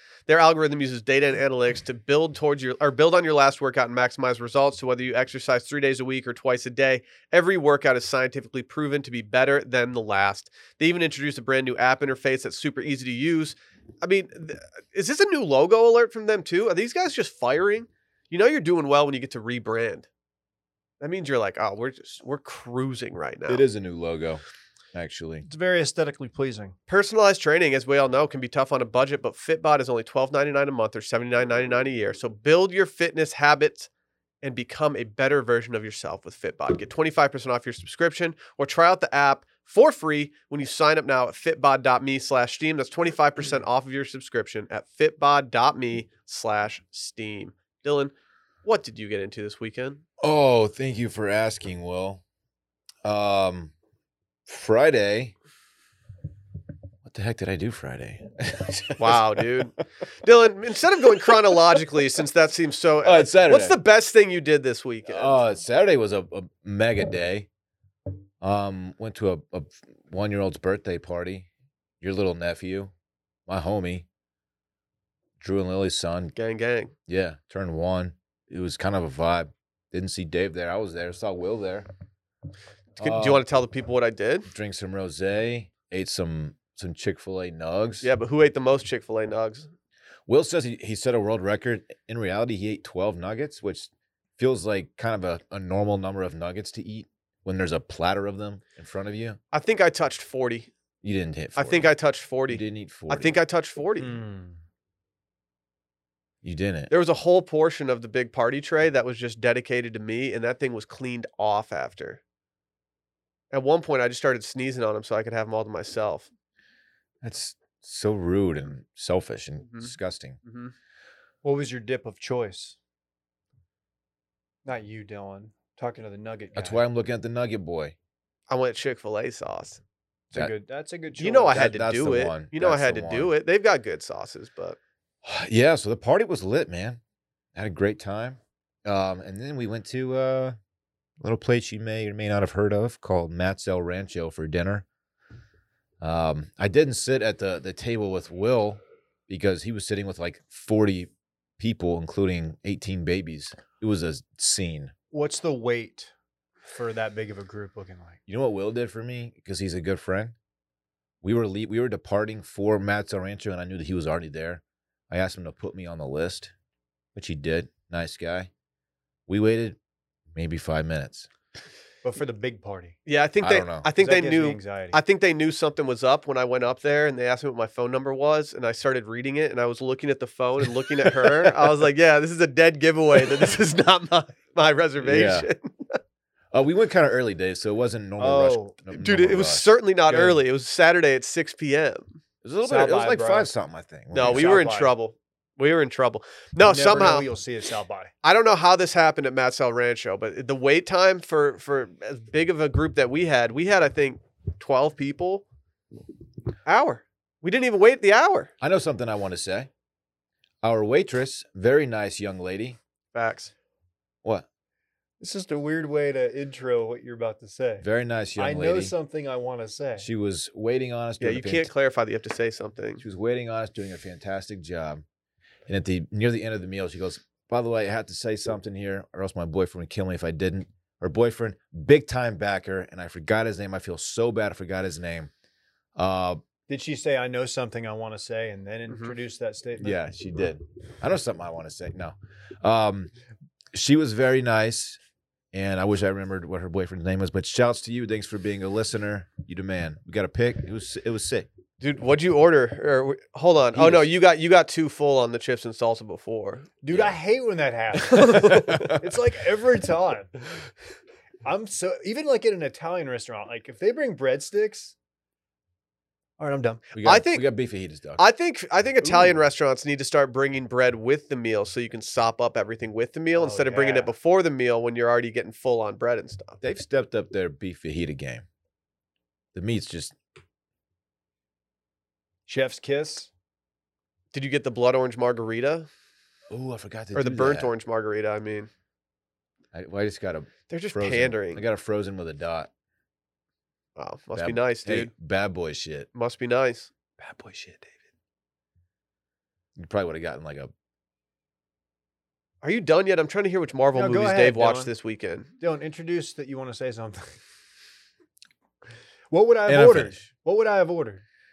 Their algorithm uses data and analytics to build towards your or build on your last workout and maximize results. So whether you exercise three days a week or twice a day, every workout is scientifically proven to be better than the last. They even introduced a brand new app interface that's super easy to use. I mean, th- is this a new logo alert from them too? Are these guys just firing? You know you're doing well when you get to rebrand. That means you're like, oh, we're just we're cruising right now. It is a new logo, actually. It's very aesthetically pleasing. Personalized training, as we all know, can be tough on a budget, but Fitbod is only $12.99 a month or $79.99 a year. So build your fitness habits and become a better version of yourself with Fitbod. Get 25% off your subscription or try out the app for free when you sign up now at fitbod.me slash steam. That's 25% Mm. off of your subscription at fitbod.me slash steam. Dylan, what did you get into this weekend? Oh, thank you for asking, Will. Um, Friday. What the heck did I do Friday? Wow, dude. Dylan, instead of going chronologically, since that seems so. Oh, it's Saturday. What's the best thing you did this weekend? Uh, Saturday was a, a mega day. Um, went to a, a one-year-old's birthday party. Your little nephew, my homie, Drew and Lily's son. gang, gang. Yeah, turned one. It was kind of a vibe. Didn't see Dave there. I was there. Saw Will there. Uh, Do you want to tell the people what I did? to drink some rosé? Ate some some Chick Fil A nugs. Yeah, but who ate the most Chick fil A nugs? Will says he, he set a world record. In reality, he ate 12 nuggets, which feels like kind of a, a normal number of nuggets to eat when there's a platter of them in front of you. I think I touched 40. You didn't hit I 40. think I touched You Hmm. 40. didn't eat 40. I think I touched 40. Hmm. You didn't. There was a whole portion of the big party tray that was just dedicated to me, and that thing was cleaned off after. At one point, I just started sneezing on them so I could have them all to myself. That's so rude and selfish and Mhm. disgusting. Mm-hmm. What was your dip of choice? Not you, Dylan. Talking to the Nugget. That's guy. why I'm looking at the Nugget Boy. I went Chick fil A sauce. That's a that- good. That's a good. Choice. You know I had That- to that's do the it. one. You know I That's had the to do one. it. They've got good sauces, but yeah, so the party was lit, man. Had a great time. Um, and then we went to uh, a little place you may or may not have heard of called Matt's El Rancho for dinner. Um, I didn't sit at the the table with Will because he was sitting with like 40 people, including 18 babies. It was a scene. What's the weight for that big of a group looking like? You know what Will did for me because he's a good friend. We were le- we were departing for Matt's El Rancho, and I knew that he was already there. I asked him to put me on the list, which he did. Nice guy. We waited maybe five minutes. But for the big party, yeah, I think I they. don't know. I think 'Cause they that gives me knew. anxiety. I think they knew something was up when I went up there, and they asked me what my phone number was, and I started reading it, and I was looking at the phone and looking at her. I was like, "Yeah, this is a dead giveaway that this is not my my reservation." Uh, we went kind of early, Dave, so it wasn't normal Oh, rush. no- Dude, normal it was rush. certainly not Good. early. It was Saturday at 6 p.m. It was a little South bit. It was by, like bro. five something. I think, when No, we we were- South were in by. trouble. We were in trouble. You No, never know somehow who you'll see a South by. I don't know how this happened at Matt's El Rancho, but the wait time for for as big of a group that we had, we had I think 12 people. Hour. We didn't even wait the hour. I know something I want to say. Our waitress, very nice young lady. Facts. What? It's just a weird way to intro what you're about to say. Very nice young I know lady. something I want to say. She was waiting on us. Yeah, during you the can't clarify that you have to say something. She was waiting on us, doing a fantastic job. And at the near the end of the meal, she goes, "By the way, I have to say something here, or else my boyfriend would kill me if I didn't." Her boyfriend, big time backer, and I forgot his name. I feel so bad. I forgot his name. Uh, Did she say I know something I want to say and then Mhm. introduce that statement? yeah, she did. I know something I want to say. No, um, she was very nice, and I wish I remembered what her boyfriend's name was. But shouts to you. Thanks for being a listener. You demand. We got a pick. It was it was sick. Dude, what'd you order? Or w- hold on. Oh no, Eat. you got you got too full on the chips and salsa before. Dude, Yeah. I hate when that happens. it's it's like every time. I'm so even like at an Italian restaurant, like if they bring breadsticks. All right, I'm done. we got, I think- we got beef fajitas, dog. I think I think Italian Ooh. restaurants need to start bringing bread with the meal so you can sop up everything with the meal Oh, instead of bringing yeah. it before the meal when you're already getting full on bread and stuff. They've stepped up their beef fajita game. The meat's just Chef's kiss. Did you get the blood orange margarita oh, I forgot to or the do burnt that. orange margarita? I mean, I, well, I just got a they're just frozen. pandering. I got a frozen with a dot. wow, must Bad- be nice, Hey, dude. bad boy shit. Must be nice. Bad boy shit, David. You probably would have gotten like a. Are you done yet? I'm trying to hear which Marvel No, go movies ahead, Dave watched Dylan. this weekend. Don't introduce that you want to say something. what would I have And I'm ordered? finished. What would I have ordered?